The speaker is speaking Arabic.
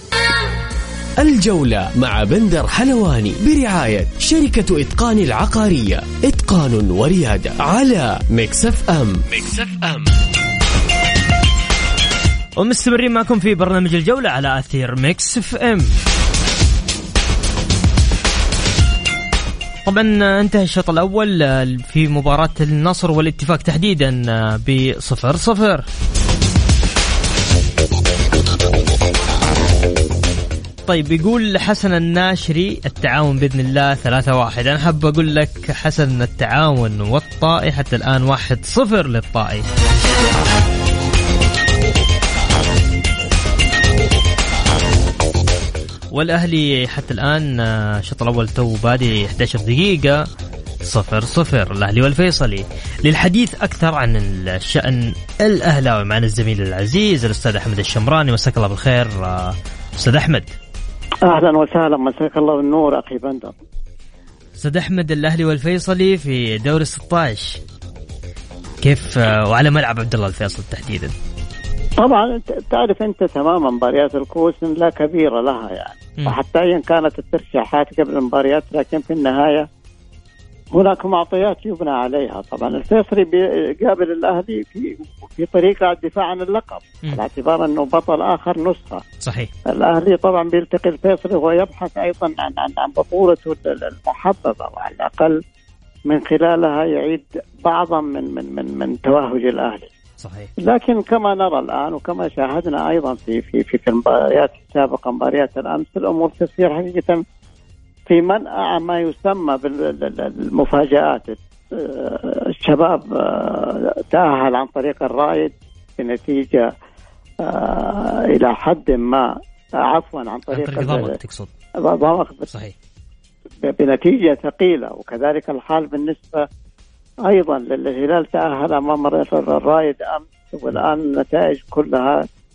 الجولة مع بندر حلواني برعاية شركة إتقان العقارية. إتقان وريادة على مكسف أم مكسف أم ومستمرين معكم في برنامج الجولة على أثير ميكس اف ام طبعا انتهى الشوط الأول في مباراة النصر والاتفاق تحديدا بصفر صفر. طيب يقول حسن الناشري التعاون بإذن الله ثلاثة واحد. أنا حاب أقول لك حسن التعاون والطائي حتى الآن واحد صفر للطائي. والأهلي حتى الآن آه، الشوط الأول تو بادي 11 دقيقة صفر صفر الاهلي والفيصلي. للحديث أكثر عن الشأن الأهلاوي معنا الزميل العزيز الأستاذ أحمد الشمراني. مساك الله بالخير آه، أستاذ أحمد. أهلا وسهلا مساك الله بالنور أخي بندر. أستاذ أحمد الأهلي والفيصلي في دوري 16 كيف آه، وعلى ملعب عبد الله الفيصل تحديدا؟ طبعا تعرف أنت تماما مباريات الكوس لا كبيرة لها يعني. وحتى ايا كانت الترشيحات قبل المباريات لكن في النهاية هناك معطيات يبنى عليها. طبعا الفيصلي بيقابل الأهلي في في طريقه الدفاع عن اللقب. على اعتبار أنه بطل آخر نسخة. صحيح. الأهلي طبعا بيلتقي الفيصلي وهو يبحث أيضا عن عن عن بطولته المحببة وعلى الأقل من خلالها يعيد بعضا من من من من توهج الأهلي. صحيح. لكن كما نرى الآن وكما شاهدنا أيضا في في في, في المباريات السابقة مباريات الأمس الأمور تسير حقيقة في منأى ما يسمى بالمفاجآت آه، الشباب آه، تأهل عن طريق الرائد بنتيجة آه، إلى حد ما عفوا عن عن طريق ضغط تقصد؟ صحيح. بنتيجة ثقيلة. وكذلك الحال بالنسبة أيضا للهلال تأهل أمام الرائد أمس. والآن النتائج كلها